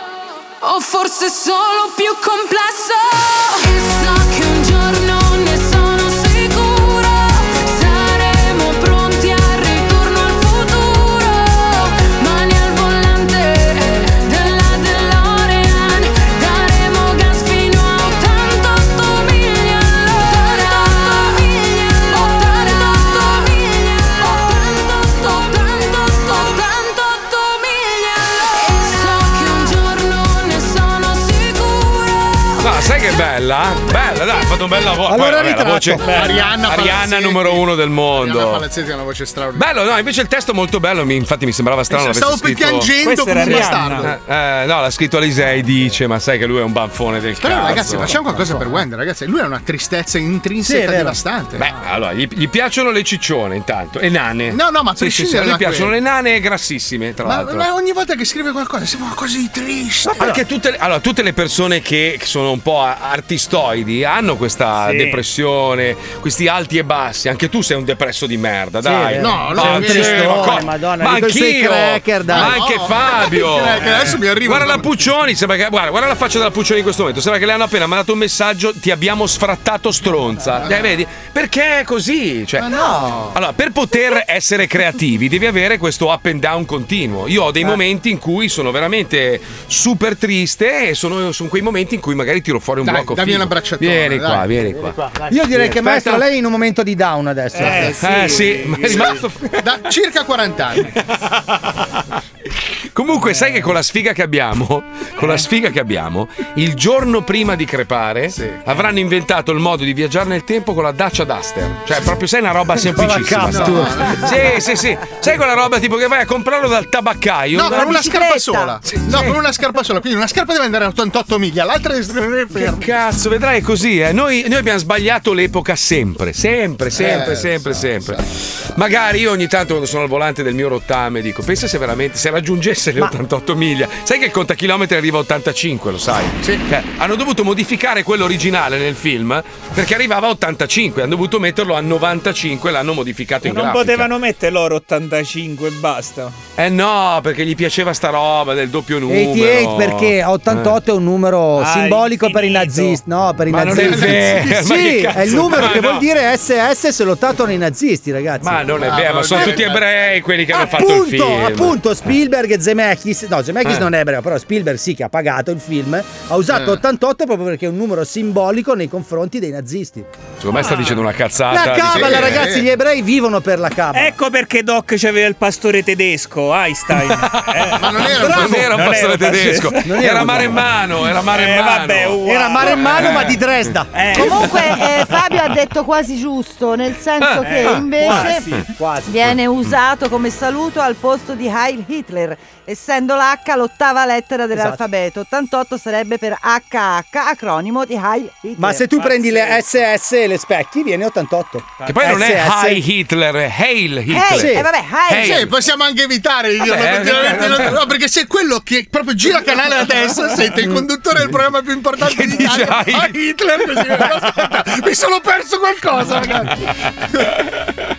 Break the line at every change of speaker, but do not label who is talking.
o forse solo più complesso. E so che un giorno ne sono sicura, saremo pronti al ritorno al futuro, mani al volante della DeLorean, daremo gas fino a 88 miglia all'ora, 88 miglia all'ora, 88 miglia all'ora, 88 miglia all'ora, e so che un giorno ne sono sicura.
No, sai che bella? Bella, dai, ha fatto un bel lavoro.
Allora
Poi, vabbè, la
ritratto.
voce
Bella. Arianna
Arianna
Palazzetti.
numero uno del
Arianna
mondo.
Palazzetti ha una voce straordinaria.
Bello, no, invece il testo è molto bello, mi- infatti mi sembrava strano.
Eh, Stavo
l'avesse scritto-
piangendo Questa come era un Arianna. bastardo.
Eh, eh, no, l'ha scritto Alisei, dice, ma sai che lui è un banfone del
Però
cazzo.
ragazzi, facciamo qualcosa per Wender, ragazzi. Lui ha una tristezza intrinseca devastante.
Beh, allora, gli, gli piacciono le ciccione intanto, e nane.
No, no, ma a
Sì, sì, sì,
prescindere
a lui
da
piacciono le
quello.
nane e grassissime, tra
Ma,
l'altro.
ma ogni volta che scrive qualcosa sembra così triste.
Perché tutte le, allora, tutte le persone che che sono un po' a- artistoidi hanno questa
Sì.
depressione, questi alti e bassi. Anche tu sei un depresso di merda,
Sì,
dai.
è vero. No, no,
Ma
è vero.
sì,
Tristone,
ma co-
Madonna,
ma
di quel sei
anch'io,
cracker, dai.
ma anche
No.
Fabio.
I cracker, adesso mi arriva
guarda
una-
la Puccioni, sembra che- guarda, guarda la faccia della Puccioni in questo momento. Sembra che le hanno appena mandato un messaggio: ti abbiamo sfrattato stronza. Eh, vedi? Perché è così? Cioè,
Ma no.
Allora, per poter essere creativi devi avere questo up and down continuo. Io ho
Eh.
dei momenti in cui sono veramente super triste e sono, sono quei momenti in cui magari tiro fuori un
Dai,
blocco.
dammi
figo.
un abbracciatore,
Vieni
dai.
qua, vieni qua.
Io direi
Sì,
che
aspetta.
maestro, lei è in un momento di down adesso.
Eh, eh, sì, ma è rimasto-
da circa 40 anni.
Comunque, sai che con la sfiga che abbiamo, con la sfiga che abbiamo, il giorno prima di crepare, avranno inventato il modo di viaggiare nel tempo con la Dacia Duster. Cioè, proprio sai una roba semplicissima.
Captur.
sai? Sì, sì, sì. Sai quella roba tipo che vai a comprarlo dal tabaccaio?
No,
Dalla
con una scarpa
bicicletta.
sola. No, con una scarpa sola. Quindi una scarpa deve andare a 88 miglia, l'altra deve stare ferma.
Cazzo, vedrai è così, eh. Noi, noi abbiamo sbagliato l'epoca sempre, sempre, sempre,
Eh,
sempre, sempre. Magari io ogni tanto quando sono al volante del mio rottame dico, pensa se veramente, se raggiungesse le 88 miglia, sai che il contachilometri arriva a 85, lo sai? Sì. hanno dovuto modificare quello originale nel film perché arrivava a 85, hanno dovuto metterlo a 95, l'hanno modificato in
non
grafica.
potevano mettere loro 85 e basta.
Eh no, perché gli piaceva sta roba del doppio numero.
88 perché 88 è un numero
Eh. Ah,
simbolico per i nazisti. No, per i
Ma non è
nazisti.
vero, ma
sì,
che
è il
cazzo-
numero
ma
che
no.
vuol dire SS se lo tatuano i nazisti, ragazzi.
Eh. Ma non è vero, ma sono tutti ebrei quelli che hanno fatto il
Appunto,
film.
appunto, Spielberg e Zemeckis. No, Zemeckis
Eh.
non è ebreo, però Spielberg sì che ha pagato il film. Ha usato
Eh.
88 proprio perché è un numero simbolico nei confronti dei nazisti.
Secondo me sta dicendo una cazzata.
La
dice- "Eh,
cabala, ragazzi, gli ebrei vivono per la cabala.
Ecco perché Doc c'aveva il pastore tedesco, Einstein. Ma
non era
Non era un pastore tedesco,
Non
era,
un-
maremmano, era maremmano.
Eh, vabbè,
uh.
uguale.
Era maremmano, ma di Dresda.
Comunque eh, Fabio ha detto quasi giusto, nel senso
Eh,
che
eh,
invece
quasi, quasi.
viene usato come saluto al posto di Heil Hitler, essendo l'H l'ottava lettera dell'alfabeto.
Esatto.
88 sarebbe per HH, acronimo di Heil Hitler.
Ma se tu prendi le SS e le specchi, viene 88.
Che poi non è
SS.
High Hitler, è Hail Hitler.
eh, Sì. Eh, vabbè,
Hail.
Sì, possiamo anche evitare di dirlo
Vabbè, eh,
continuamente.
vabbè.
No, perché se quello che proprio gira canale alla testa, sente il conduttore del programma più importante d'Italia, a Hitler, così, aspetta, mi sono perso qualcosa, ragazzi.